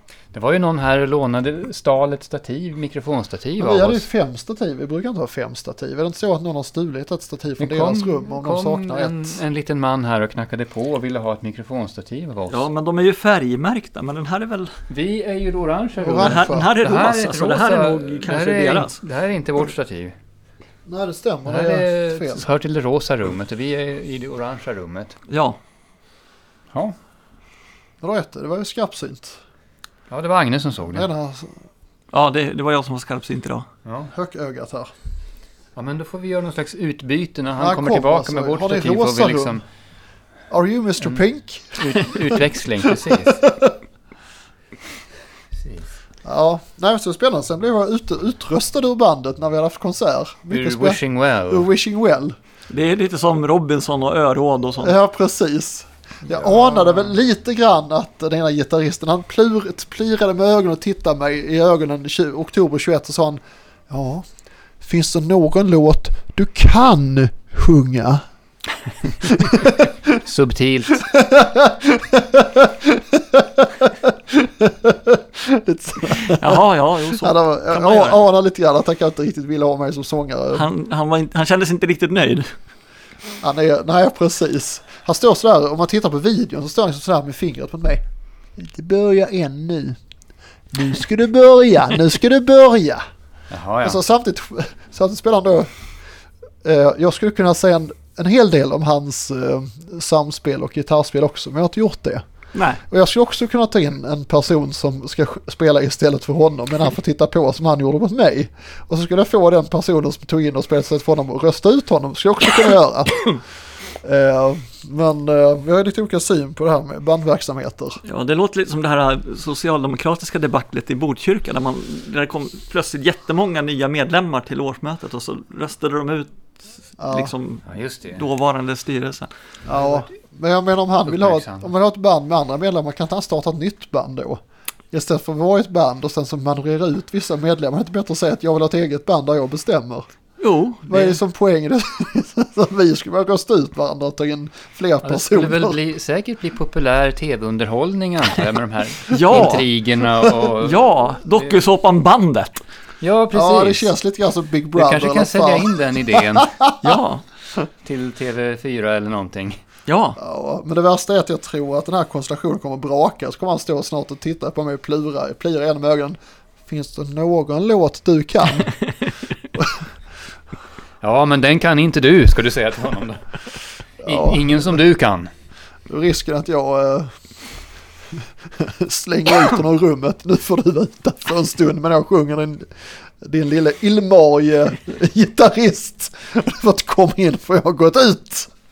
Det var ju någon här och lånade stal ett stativ, mikrofonstativ Men av vi hade ju oss. fem stativ, vi brukar inte ha fem stativ. Är det inte så att någon har stulit ett stativ från Det deras rum om de kom saknar en, ett? en liten man här och knackade på och ville ha ett mikrofonstativ av oss. Ja, men de är ju färgmärkta, men den här är väl... Vi är ju då orange. här, Orange. Den Roland. här, den här är Det här rosa, ett så det här är rosa- nog kanske det här är deras. in- Det här är inte vårt stativ. Nej, det Det stämmer. här Det är fel. är, hör till det rosa rummet och vi är i det orangea rummet. Ja, Ja, Men du har rätt, det var ju skarpsynt. ja det var Agnes som såg Det är det. det här ja det, det var jag som var skarpsint idag. Ja. hökögat här. ja, men då får vi göra någon slags utbyte när han Han kommer kom, tillbaka alltså. med vårt Har ni stativ. Får rosa vi liksom Are you Mr Mm. Pink? ut, utväxling, precis. precis. Ja, nej så spännande. Sen blev jag ute, utröstad ur bandet när vi hade haft konsert. Mycket You're spännande. wishing well. Ur Wishing Well. Det är lite som Robinson och Öråd och sånt. Ja, precis. Jag Ja. anade väl lite grann att den ena gitarristen, han plur, plirade med ögonen och tittade mig i ögonen i tju- oktober 21 och sa han Ja, finns det någon låt du kan sjunga? Subtilt. Lite så. Jaha, ja, jo, Ja, så. det var- kan Jag man göra. anade lite grann att han kanske inte riktigt ville ha mig som sångare. Han, han, var inte, han kändes inte riktigt nöjd. Han är, nej precis. Han står sådär, om man tittar på videon så står han sådär med fingret på mig. Inte börja än nu. Nu ska du börja, nu ska du börja. Jaha, Och så ja. samtidigt, samtidigt spelar han då, eh, jag skulle kunna säga en, en hel del om hans eh, samspel och gitarrspel också, men jag har inte gjort det. Nej, Och jag skulle också kunna ta in en person som ska sk- spela istället för honom, men han får titta på som han gjorde mot mig. Och så skulle jag få den personen som tog in och spelade istället för honom och rösta ut honom, skulle jag också kunna göra. Eh, men eh, vi har lite olika syn på det här med bandverksamheter. ja, det låter lite som det här äh, socialdemokratiska debaclet i Botkyrka där, man, där det kom plötsligt jättemånga nya medlemmar till årsmötet och så röstade de ut Ja. liksom, ja, just det. dåvarande styrelsen. Ja, men jag menar om han vill ha ett, om Uppmärksam. man har ett band med andra medlemmar kan inte han starta ett nytt band då? Istället för att vara ett band och sen så manövrera ut vissa medlemmar. Det är inte bättre att säga att jag vill ha ett eget band där jag bestämmer. Jo, Vad är det det, som poäng? i det? Att vi skulle bara rösta ut varandra och ta in fler Ja, det skulle väl personer. bli, säkert bli populär tv-underhållning antar jag med de här Ja. intrigerna och... ja, dokusåpan Bandet. ja precis. ja, det känns lite grann som Big du Brother. kanske eller kan sälja fan. in den idén Ja, till TV4 eller någonting. ja, Ja, men det värsta är att jag tror att den här konstellationen kommer att braka. Så kommer han stå snart och titta på mig och plura, plira genom ögonen. Finns det någon låt du kan? Ja, men den kan inte du, ska du säga till honom då. I, Ja. Ingen som du kan. Då är risken att jag eh, slänger ut honom ur rummet. Nu får du vara utanför en stund men jag sjunger din, din lille illmarige gitarrist. För att komma in för jag har gått ut.